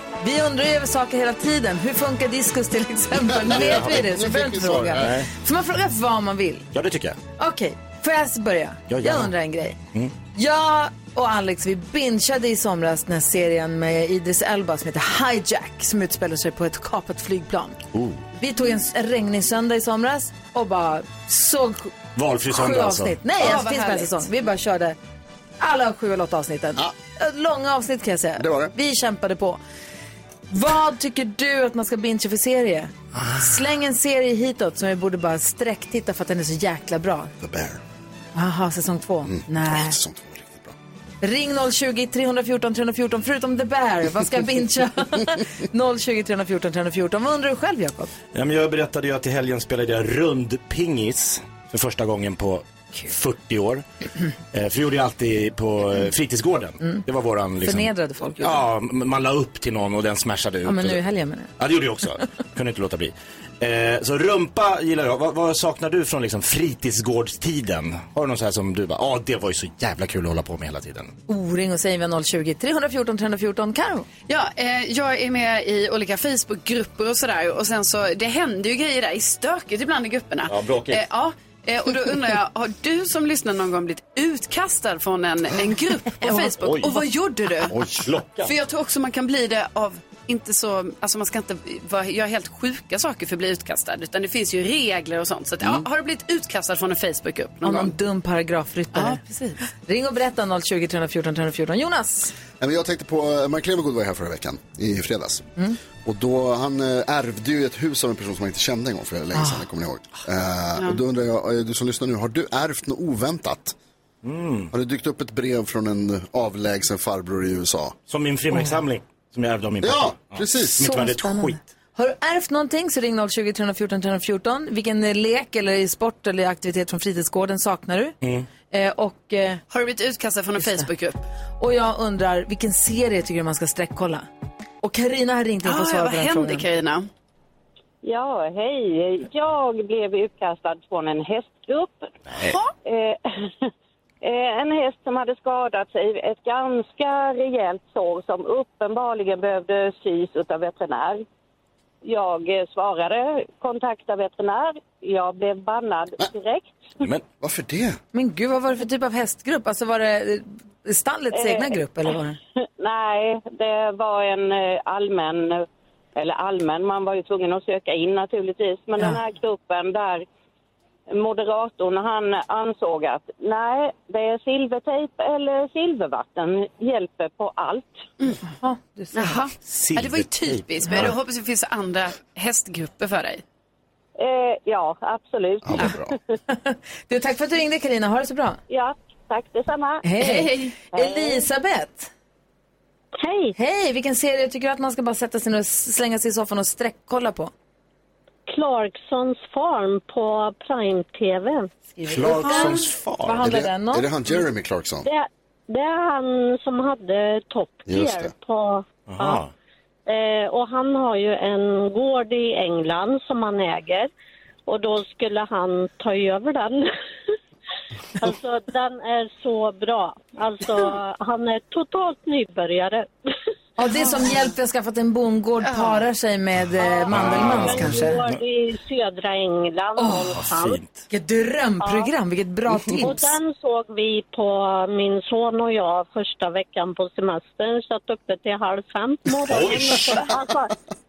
Vi undrar ju över saker hela tiden. Hur funkar diskus till exempel? Nu vet vi det, så Nu vi fick behöver inte vi svar. fråga. Nej. Så man frågar vad man vill. Ja, det tycker jag. Okej, får jag börja? Ja, gärna. jag undrar en grej. Jag och Alex vi bingeade i somras den här serien med Idris Elba som heter Hijack som utspelar sig på ett kapat flygplan. Vi tog en, s- en regnig söndag i somras och bara såg Valfri sju söndag alltså. avsnitt. Nej, Ah, alltså, vad finns bara en härligt. säsong. Vi bara körde alla sju eller åtta avsnitten. Ett Långa avsnitt kan jag säga. Det var det. Vi kämpade på. Vad tycker du att man ska binge för serie? Släng en serie hitåt som vi borde bara sträcktitta för att den är så jäkla bra. The Bear. Mm. Jaha, säsong två. Nej. Sånt var riktigt bra. Ring 020 314 314 förutom The Bear. Vad ska jag bincha? 020 314 314. Vad undrar du själv Jakob? Ja, men jag berättade ju att i helgen spelade jag rundpingis för första gången på 40 år. Eh, för det gjorde jag alltid på eh, fritidsgården. Det var våran liksom... Förnedrade Mm. folk gjorde Ja, m- man la upp till någon och den smashade ut. Ja, men och nu så- i helgen menar jag. Ja, det gjorde jag också. Kunde inte låta bli. Eh, så rumpa gillar jag. Vad, vad saknar du från liksom fritidsgårdstiden? Har du någon så här som du bara, ja det var ju så jävla kul att hålla på med hela tiden. O-ring och säg vem 020 314 314. Karo. Ja, eh, jag är med i olika Facebookgrupper och sådär. Och sen så, det händer ju grejer där. Det är stökigt ibland i grupperna. Ja, bråkigt. Eh, ja. Eh, Och då undrar jag, har du som lyssnar någon gång blivit utkastad från en, en grupp på Facebook? Oj. Och vad gjorde du? Klockan. För jag tror också man kan bli det av inte så, alltså man ska inte vara, göra helt sjuka saker för att bli utkastad. Utan det finns ju regler och sånt. Så att, ja, har du blivit utkastad från en Facebookgrupp någon Av någon gång? dum paragrafryttare. Ja, precis. Ring och berätta 020 314 314. Jonas. Nej, men Jag tänkte på, eh, Mark Levengood var ju här förra veckan, i fredags. Och då, han eh, ärvde ju ett hus av en person som han inte kände en gång för länge sedan, jag kommer ni ihåg. Eh, Och då undrar jag, eh, du som lyssnar nu, har du ärvt något oväntat? Mm. Har det dykt upp ett brev från en avlägsen farbror i USA? Som min frimärkssamling. Som jag ärvde av min pappa. Ja, precis. Som inte Så var ett spännande. skit. Har du ärvt någonting så ring 020 314 314. Vilken eh, lek eller sport eller aktivitet från fritidsgården saknar du? Mm. Eh, och... Eh, Har du blivit utkastad från en Facebookgrupp? Och jag undrar, vilken serie tycker du man ska sträckkolla? Och Karina har ringt in för Ah, att ja, svara vad på den hände frågan. Carina? Ja, hej. Jag blev utkastad från en hästgrupp. Eh, eh, en häst som hade skadat sig, ett ganska rejält sår som uppenbarligen behövde sys av veterinär. Jag eh, svarade, kontakta veterinär. Jag blev bannad direkt. Men varför det? Men gud, vad var det för typ av hästgrupp? Alltså var det eh, stallets Eh, egna grupp eller var det? Nej, det var en eh, allmän, eller allmän, man var ju tvungen att söka in naturligtvis. Men den här gruppen där moderatorn, han ansåg att nej, det är silvertejp eller silvervatten hjälper på allt. Jaha, Jaha. Ja, det var ju typiskt. Men Ja. jag hoppas det finns andra hästgrupper för dig. Eh, ja, absolut. Du, tack för att du ringde Karina. Ha det så bra. Ja, tack detsamma. Hej. Elisabeth. Hej. Hej, vilken serie tycker du att man ska bara sätta sig ner och s- slänga sig i soffan och sträckkolla på? Clarksons farm på Prime-TV. Clarksons far. Vad handlar är det, den om? Är det han Jeremy Clarkson? Det, det är han som hade Top Just Gear det. på... Aha. Eh, och han har ju en gård i England som han äger. Och då skulle han ta över den. alltså den är så bra. Alltså han är totalt nybörjare. Ja, det är som hjälp vi har skaffat en bondgård parar sig med eh, Mandelmans Ah. En kanske. gård i södra England. någonstans. Vilket drömprogram, vilket bra Mm. Och tips. den såg vi på min son och jag första veckan på semestern. Satt uppe till halv fem på morgonen. Alltså,